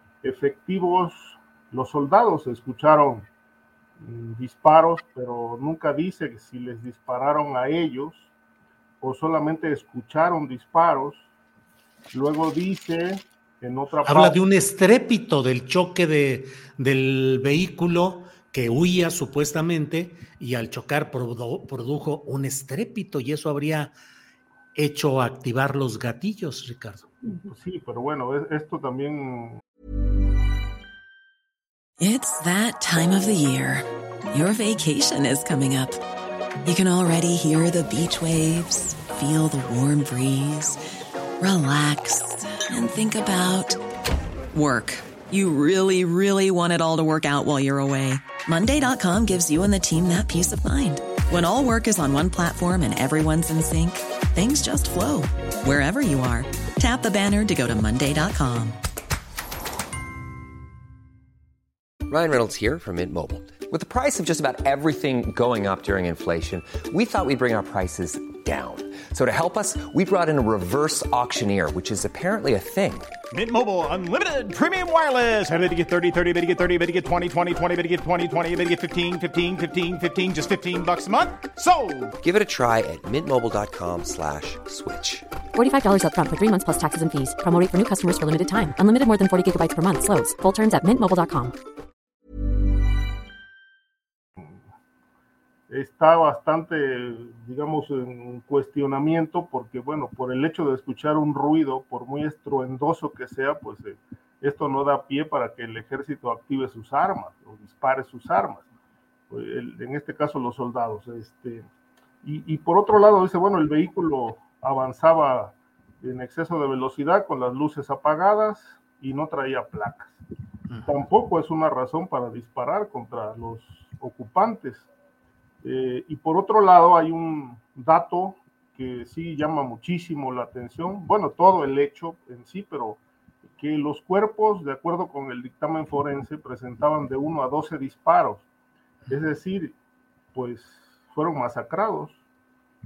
efectivos, los soldados escucharon disparos, pero nunca dice si les dispararon a ellos o solamente escucharon disparos. Luego dice en otra Habla de un estrépito del choque de, del vehículo que huía supuestamente y al chocar produjo un estrépito y eso habría hecho activar los gatillos, Ricardo. Sí, pero bueno, esto también It's that time of the year. Your vacation is coming up. You can already hear the beach waves, feel the warm breeze, relax, and think about work. You really, really want it all to work out while you're away. Monday.com gives you and the team that peace of mind. When all work is on one platform and everyone's in sync, things just flow wherever you are. Tap the banner to go to Monday.com. Ryan Reynolds here from Mint Mobile. With the price of just about everything going up during inflation, we thought we'd bring our prices down. So to help us, we brought in a reverse auctioneer, which is apparently a thing. Mint Mobile unlimited premium wireless. Ready to get 30, 30, bit to get 30, bit to get 20, 20, 20, bit to get 20, 20, bit to get 15, 15, 15, 15 just 15 bucks a month. So, Give it a try at mintmobile.com/switch. slash $45 up front for 3 months plus taxes and fees. Promo for new customers for limited time. Unlimited more than 40 gigabytes per month slows. Full terms at mintmobile.com. está bastante, digamos, en cuestionamiento porque, bueno, por el hecho de escuchar un ruido, por muy estruendoso que sea, pues eh, esto no da pie para que el ejército active sus armas o dispare sus armas. Pues, en este caso, los soldados. Este, y, por otro lado, dice, bueno, el vehículo avanzaba en exceso de velocidad con las luces apagadas y no traía placas. Tampoco es una razón para disparar contra los ocupantes eh, y por otro lado, hay un dato que sí llama muchísimo la atención, bueno, todo el hecho en sí, pero que los cuerpos, de acuerdo con el dictamen forense, presentaban de 1 a 12 disparos, es decir, pues fueron masacrados.